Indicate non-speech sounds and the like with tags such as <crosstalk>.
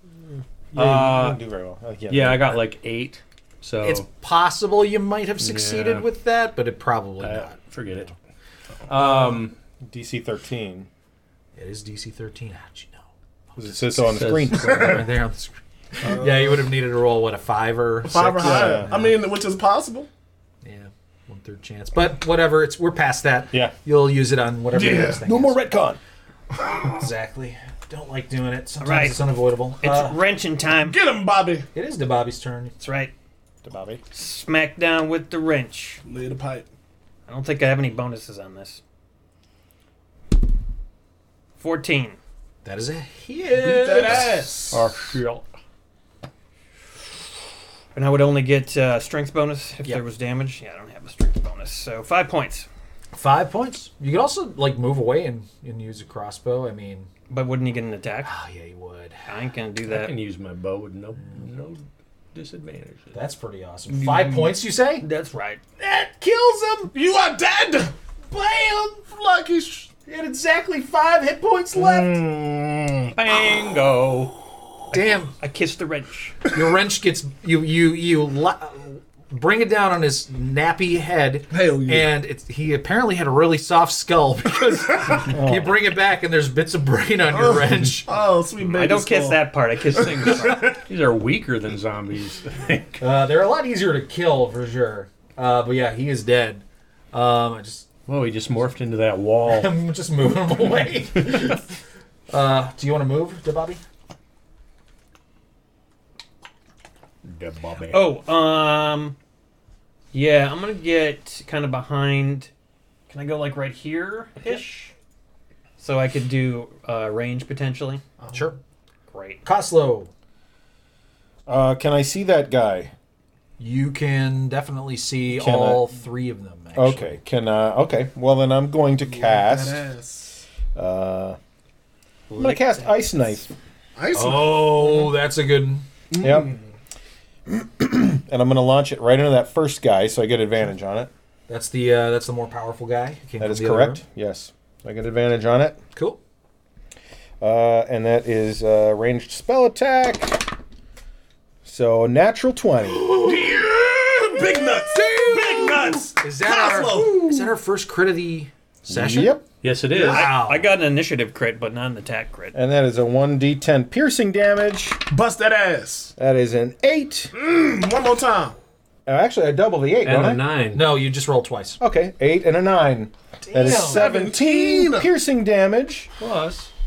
I Yeah, uh, didn't do very well. Uh, yeah, I got like eight. So It's possible you might have succeeded Yeah. with that, but it probably uh, not. forget it. Um, DC 13. It is DC 13. How'd you know? 'Cause It says so on the Says- screen. <coughs> Right there on the screen. yeah, you would have needed to roll what a five or Five or six? higher. yeah. I mean, which is possible. Yeah, one third chance. But whatever, it's we're past that. Yeah. you'll use it on whatever. Yeah, the next thing no is. more retcon. Exactly. Don't like doing it. Sometimes Right. it's unavoidable. it's Uh, wrenching time. Get him, Bobby. it is the Bobby's turn. That's right. To Bobby. Smack down with the wrench. Lay the pipe. I don't think I have any bonuses on this. Fourteen. That is a That hit. ass. <laughs> oh, shit. And I would only get uh, strength bonus if Yeah. there was damage. Yeah, I don't have a strength bonus. So five points. Five points. You could also like move away and, and use a crossbow. I mean, But wouldn't he get an attack? oh yeah, you would. I ain't gonna do I that. can use my bow with no no disadvantage. That's pretty awesome. Five points, you say? That's right. That kills him. You are dead. Bam. Lucky. Sh- He had exactly five hit points left. Bingo. Mm. Damn. I kissed the wrench. Your wrench gets you you you la- bring it down on his nappy head. Hell yeah. And it's, he apparently had a really soft skull <laughs> because <laughs> you bring it back and there's bits of brain on <laughs> your wrench. oh, sweet baby. I don't kiss skull. that part. I kiss things. part. These are weaker than zombies. <laughs> I think. Uh, they're a lot easier to kill for sure. Uh, but yeah, he is dead. Um, I just <laughs> Whoa, he just morphed into that wall. <laughs> I'm just moving him <laughs> away. uh, do you want to move, to Bobby? Da Bobby. Oh, um, yeah. I'm gonna get kind of behind. Can I go like right here ish? So I could do uh, range potentially. Sure. Great. Coslow, Uh, can I see that guy? you can definitely see Can I- all three of them. Actually. Okay. Can uh, okay. Well, then I'm going to cast. That ass. Uh, I'm going to cast ice knife. Ice. Oh, that's a good. one. Yep. <clears throat> and I'm going to launch it right into that first guy, so I get advantage on it. That's the uh, that's the more powerful guy. who came That from is the other correct. room. Yes, I get advantage on it. Cool. Uh, and that is uh, ranged spell attack. So natural twenty. Yeah, Big nuts. Big nuts. Is that our Cosmo! is that our first crit of the session? yep. Yes, it is. Wow. I got an initiative crit, but not an attack crit. And that is a one d10 piercing damage. Bust that ass. That is an eight. One more time. Uh, actually, I double the eight, and a don't I? nine. no, you just rolled twice. Okay, eight and a nine. That is Damn. seventeen Seventeen. piercing damage Plus